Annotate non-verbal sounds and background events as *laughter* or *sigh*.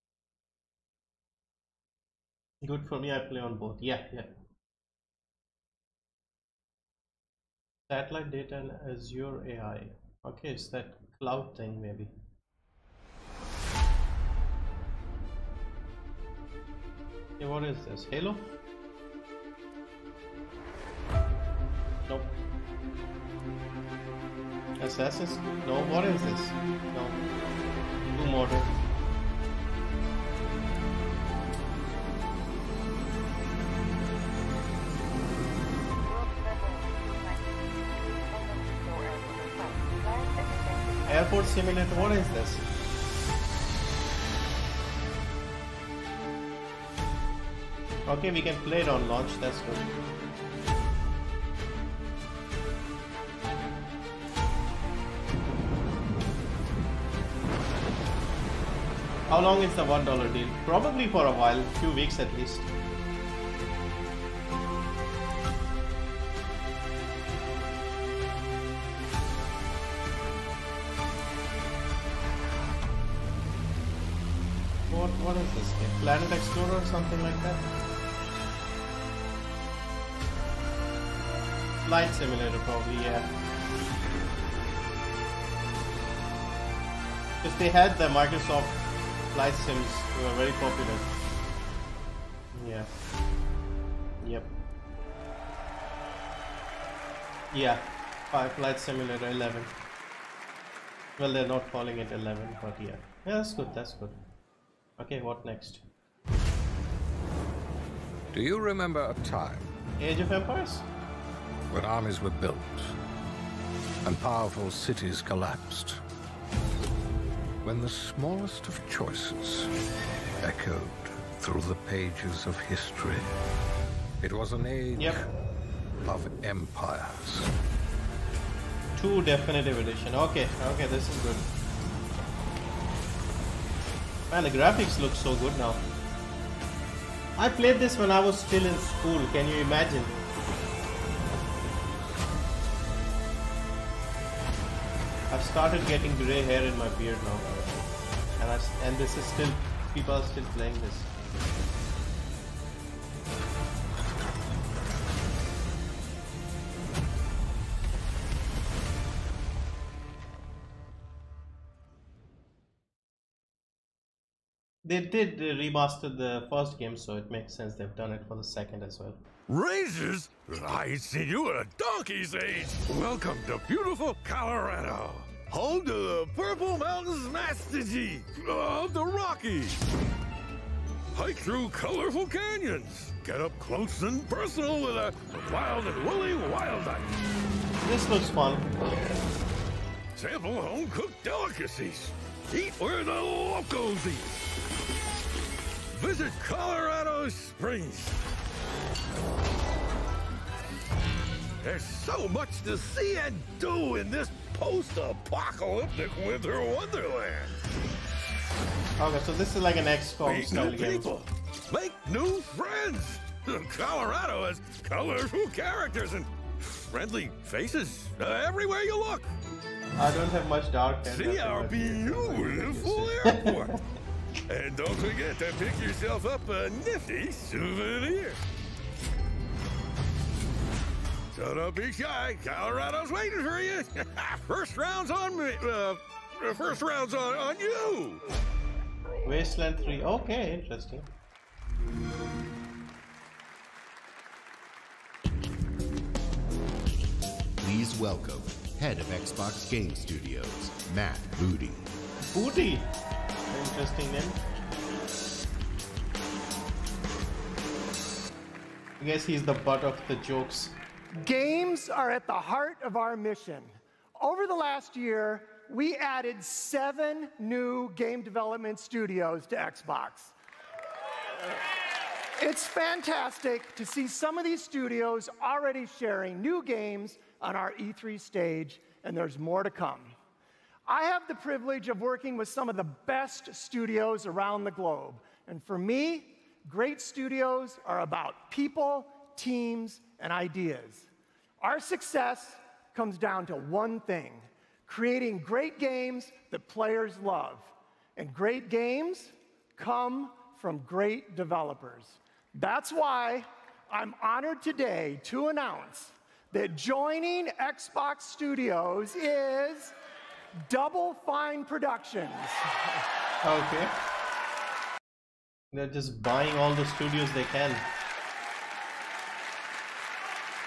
Good for me. I play on both. Yeah, yeah. Satellite data and Azure AI. Okay, it's that cloud thing maybe. Okay, what is this? Halo? Nope. Assassin's? No, what is this? No. Doom Order. Airport Simulator, what is this? Okay, we can play it on launch, that's good. How long is the $1 deal? Probably for a while, few weeks at least. What, what is this game? Planet Explorer or something like that? Flight Simulator probably, yeah. Because they had the Microsoft Flight Sims were very popular. Yeah. Yep. Yeah. Five Flight Simulator 11. Well, they're not calling it 11, but yeah. Yeah, that's good, that's good. Okay, what next? Do you remember a time Age of Empires? When armies were built and powerful cities collapsed? When the smallest of choices echoed through the pages of history. It was an age of empires. Two definitive edition. Okay, okay, this is good. Man, the graphics look so good now. I played this when I was still in school. Can you imagine? I've started getting gray hair in my beard now, and I, and this is still people are still playing this. They did remaster the first game, so it makes sense they've done it for the second as well. Razors? I see you at a donkey's age. Welcome to beautiful Colorado. Home to the Purple Mountains Master G of the Rockies. Hike through colorful canyons. Get up close and personal with a wild and woolly wild ice. This looks fun. Sample home cooked delicacies. Eat where the locals eat. Visit Colorado Springs. There's so much to see and do in this post-apocalyptic winter wonderland. Okay, so this is like an XCOM Meet style new game. people. Make new friends. *laughs* Colorado has colorful characters and friendly faces uh, everywhere you look. I don't have much dark. See our what I feel. beautiful *laughs* airport. and don't forget to pick yourself up a nifty souvenir. So don't be shy. Colorado's waiting for you. *laughs* first round's on me. Uh, first round's on, on you. Wasteland 3. Okay, interesting. Please welcome head of Xbox Game Studios, Matt Booty. Booty. Interesting name. I guess he's the butt of the jokes. Games are at the heart of our mission. Over the last year, we added seven new game development studios to Xbox. It's fantastic to see some of these studios already sharing new games on our E3 stage, and there's more to come. I have the privilege of working with some of the best studios around the globe. And for me, great studios are about people, teams, and ideas. Our success comes down to one thing creating great games that players love. And great games come from great developers. That's why I'm honored today to announce that joining Xbox Studios is Double Fine Productions. *laughs* Okay. They're just buying all the studios they can.